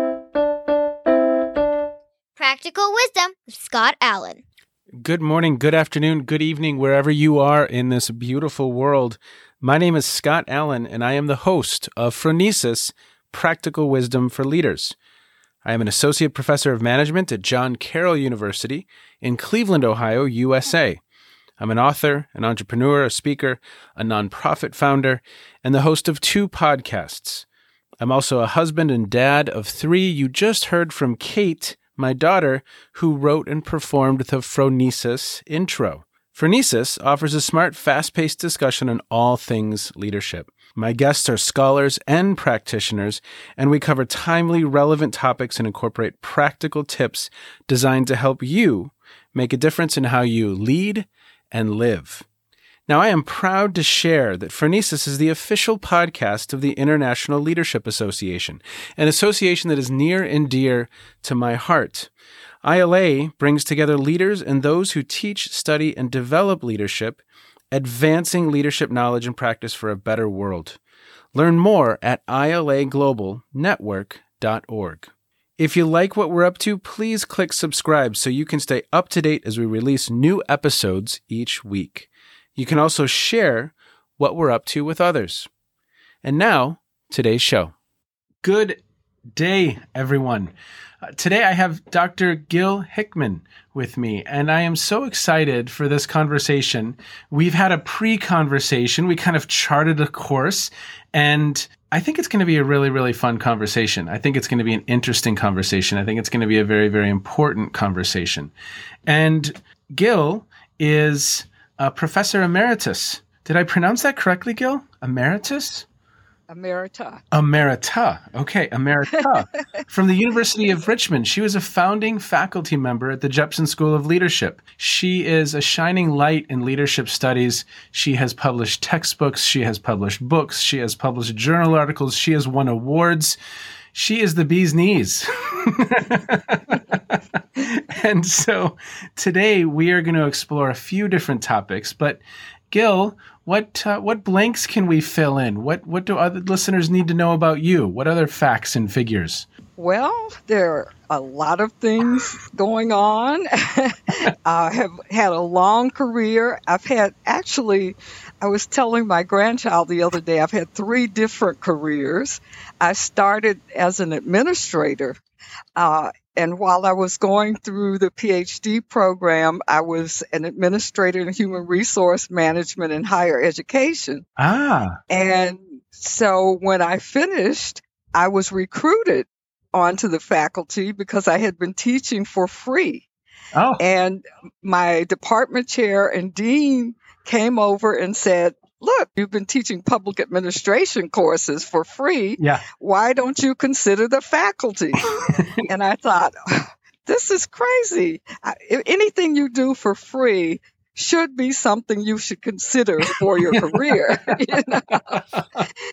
Practical Wisdom with Scott Allen. Good morning, good afternoon, good evening, wherever you are in this beautiful world. My name is Scott Allen, and I am the host of Phronesis Practical Wisdom for Leaders. I am an associate professor of management at John Carroll University in Cleveland, Ohio, USA. I'm an author, an entrepreneur, a speaker, a nonprofit founder, and the host of two podcasts. I'm also a husband and dad of three. You just heard from Kate, my daughter, who wrote and performed the Phronesis intro. Phronesis offers a smart, fast paced discussion on all things leadership. My guests are scholars and practitioners, and we cover timely, relevant topics and incorporate practical tips designed to help you make a difference in how you lead and live. Now, I am proud to share that Phronesis is the official podcast of the International Leadership Association, an association that is near and dear to my heart. ILA brings together leaders and those who teach, study, and develop leadership, advancing leadership knowledge and practice for a better world. Learn more at ilaglobalnetwork.org. If you like what we're up to, please click subscribe so you can stay up to date as we release new episodes each week. You can also share what we're up to with others. And now, today's show. Good day, everyone. Uh, today I have Dr. Gill Hickman with me, and I am so excited for this conversation. We've had a pre conversation, we kind of charted a course, and I think it's going to be a really, really fun conversation. I think it's going to be an interesting conversation. I think it's going to be a very, very important conversation. And Gill is a professor emeritus. Did I pronounce that correctly, Gill? Emeritus? Emerita. Emerita. Okay, Emerita. From the University of Richmond. She was a founding faculty member at the Jepson School of Leadership. She is a shining light in leadership studies. She has published textbooks, she has published books, she has published journal articles, she has won awards. She is the bee's knees. and so today we are going to explore a few different topics, but Gill, what uh, what blanks can we fill in? What what do other listeners need to know about you? What other facts and figures? Well, there are a lot of things going on. I have had a long career. I've had actually, I was telling my grandchild the other day, I've had three different careers. I started as an administrator uh, and while I was going through the PhD program, I was an administrator in human resource management and higher education. Ah. And so when I finished, I was recruited onto the faculty because I had been teaching for free. Oh. And my department chair and dean came over and said, look, you've been teaching public administration courses for free. Yeah. Why don't you consider the faculty? and I thought, this is crazy. anything you do for free should be something you should consider for your career. you know?